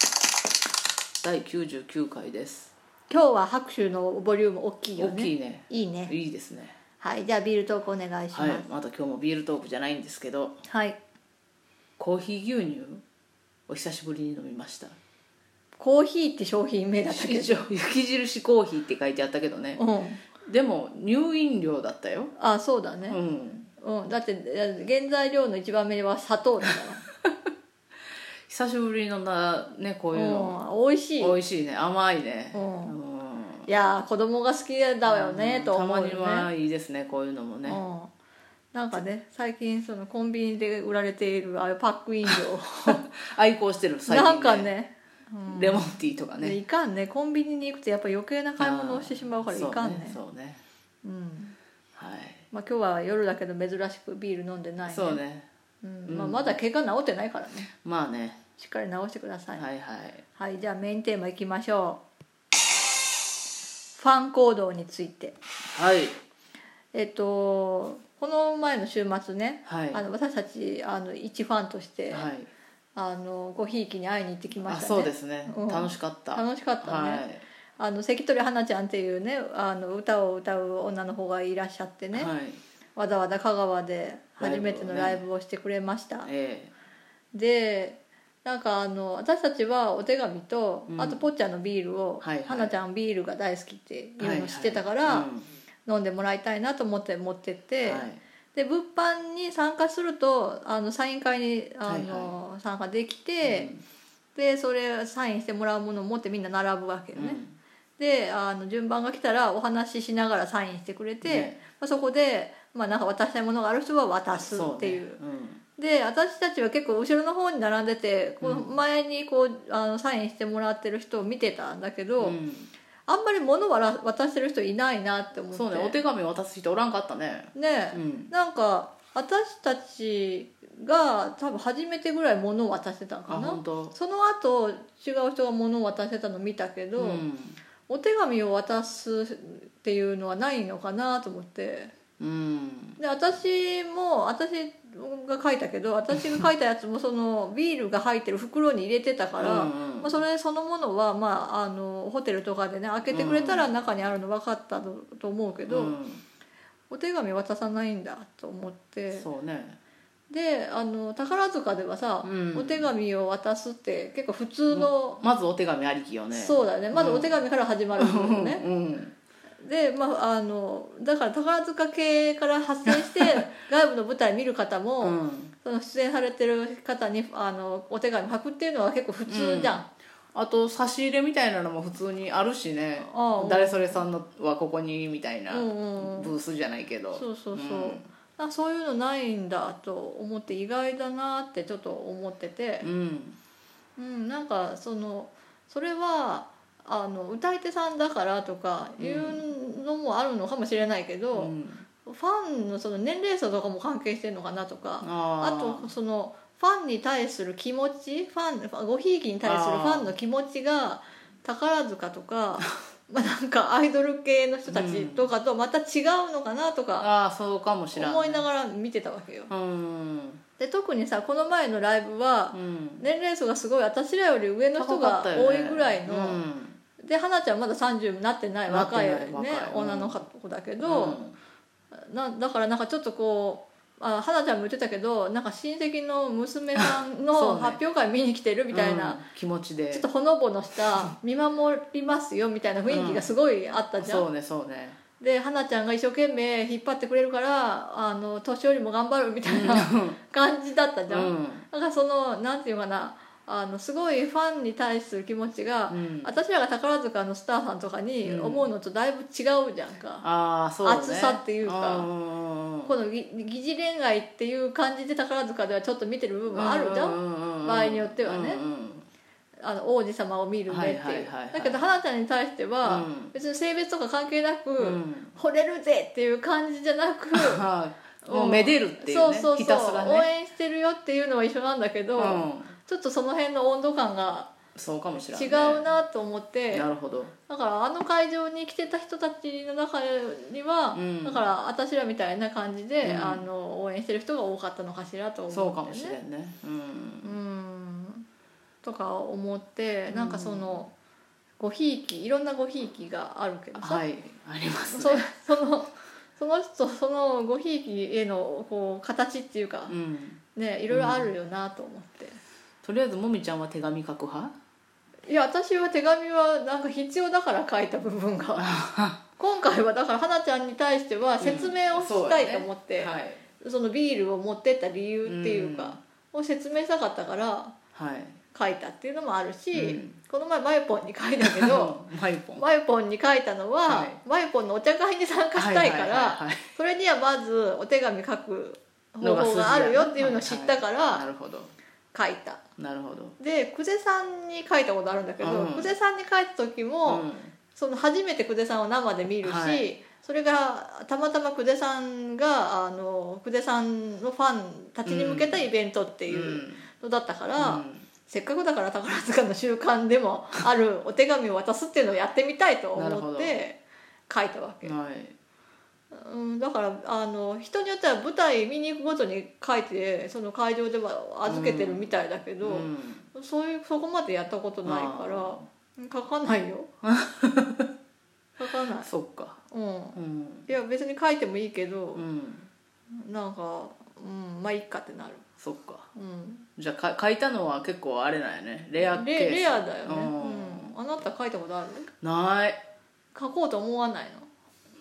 第99回です今日は拍手のボリューム大きいよ大ねきいねいいねいいですねはいじゃあビールトークお願いしますはいまた今日もビールトークじゃないんですけどはい、コーヒー牛乳お久しぶりに飲みましたコーヒーって商品名だったけど、雪印コーヒーって書いてあったけどねうん、でも乳飲料だったよあそうだねう、んうん、だってえ原材料の一番目は砂糖だか久しぶりに飲んだねこら、ういうのうん、美味しい、美味しいね甘いねうんうんいやー子供が好きだよね、うんと思うよねたまにはいいですねこういうのもねうん、なんかね最近そのコンビニで売られているああいうパック飲料 愛好してる 最近なんかね,、うん、レモンティーとかでねいかんねコンビニに行くとやっぱ余計な買い物をしてしまうからいかんねそうねそうねうんはいまあ、今日は夜だけど珍しくビール飲んでないねそうねうんまあ、まだ怪我治ってないからねまあねしっかり治してくださはいいはい、はいじゃあメインテーマいきましょうファン行動についてはいえっとこの前の週末ね、はいあの私たちあの一ファンとして、はいあのごひいきに会いに行ってきまあしたそねうですねうん楽しかった楽しかったね、あの関取花ちゃんっていうねあの歌を歌う女の方がいらっしゃってはね、いはいわざわざ香川で初めてのラライイブブをしてくれました、えでなんかあの私たちはお手紙と、うんあとぽっちゃんのビールを、はいはい花ちゃんビールが大好きっていえはういのを知ってたから、はいうん飲んでもらいたいなと思って持ってって、はいで物販に参加するとあのサイン会にあの、参加できて、でそれサインしてもらうものを持ってみんな並ぶわけうよんね、であの順番が来たらお話ししながらサインしてくれて、ねまあ、そこで、まあ、なんか渡したいものがある人は渡すっていう。そねで私たちは結構後ろの方に並んでてこの前にこうあのサインしてもらってる人を見てたんだけど、うんうんあんまり物を渡してる人いないなって思ってそうねお手紙渡す人おらんかったねねうえんなんか私たちが多分初めてぐらい物を渡してたのあかな本当その後違う人が物を渡してたの見たけど、うんお手紙を渡すっていうのはないのかなと思ってうんで私も私が書いたけど私が書いたやつもそのビールが入ってる袋に入れてたから、うんうんまあ、それそのものは、まあ、あのホテルとかでね開けてくれたら中にあるの分かったとと思うけど、うんお手紙渡さないんだと思ってそうねであの宝塚ではさ、うんお手紙を渡すって結構普通の、まずお手紙ありきよねそうだねまずお手紙から始まるんだよね。うんでまああのだから宝塚系から発生 して外部の舞台見る方も、うんその出演されてる方にあのお手紙書くっていうのは結構普通じゃん、あと差し入れみたいなのも普通にあるしねああ誰それさんのはここにみたいなブうんうんうんースじゃないけどそうそうそう、うんあそういうのないんだと思って意外だなってちょっと思っててうんうんなんかそのそれはあの歌い手さんだからとかいうのもあるのかもしれないけうど、んファンのその年齢層とかも関係してるのかなとか、ああーとそのファンに対する気持ちファンごひいきに対するあーファンの気持ちが宝塚 とかまあなんかアイドル系の人たちとかとまた違うのかなとかああそうかもしれ思いなががら見てたわけよ。らうんで特にさこの前のライブはうん年齢層がすごい私らより上の人が多いぐらいの、で花ちゃんまだ30になってない若いなってないね若い女の子だけど。なだからなんかちょっとこうあ花ちゃんも言ってたけどなんか親戚の娘さん そうのね発表会見に来てるみたいな、気持ちちょでっとほのぼのした見守りますよみたいな雰囲気がすごいあったじゃん、そうねそうねで花ちゃんが一生懸命引っ張ってくれるからあの年寄りも頑張るみたいな 感じだったじゃん、うんだからそのなんていうかなあのすごいファンに対する気持ちが、うん私らが宝塚のスターさんとかに思うのとだいぶ違うじゃんか、ああそうね熱さっていうかんうんうんこのぎ疑似恋愛っていう感じで宝塚ではちょっと見てる部分もあるじゃん,、ん場合によってはねうんうんあの王子様を見る目っていう、はいはいはいはいだけど花ちゃんに対しては、うん別に性別とか関係なく、うん惚れるぜっていう感じじゃなくはいもうめでるっていうね、そうそうそうひたすらね応援してるよっていうのは一緒なんだけど、うんちょっとその辺の温度感がそうかもしれない、違うなと思ってなるほどだからあの会場に来てた人たちの中には、うんだから私らみたいな感じで、うんあの応援してる人が多かったのかしらと思って、ね、そうかもしれんねうんうんとか思ってなんかそのごひいきいろんなごひいきがあるけどさ、はいありますそねそのその人そのごひいきへのこう形っていうかう、んねいろいろあるよなと思って。とりあえずもみちゃんは手紙書く派いや私は手紙はなんか必要だから書いた部分が今回はだから花ちゃんに対しては説明をしたいと思って、そはいのビールを持ってった理由っていうか、を説明したかったからはい書いたっていうのもあるし、うんこの前マユポンに書いたけどマイポン マユポンに書いたのは、はいマユポンのお茶会に参加したいから、はいはいはいはいそれにはまずお手紙書く方法があるよっていうのを知ったかならるほど書いた。なるほどで久世さんに書いたことあるんだけど、うん久世さんに書いた時も、うんその初めて久世さんを生で見るし、はいそれがたまたま久世さんがあの久世さんのファンたちに向けたイベントっていうんのだったから、うんせっかくだから宝塚の習慣 でもあるお手紙を渡すっていうのをやってみたいとなるほ思っどて書いたわけ、はいうん、だからあの人によっては舞台見に行くごとに書いてその会場では預けてるみたいだけど。うんそういうそこまでやったことないから書かな いよ書かないそっかうんうんいや別に書いてもいいけどう、んなんか、うん、まあいいかってなる、そっかうん、じゃあか書いたのは結構あれなんやねレアケースレレアだようね、うんん、あなた書いたことあるない書こうと思わない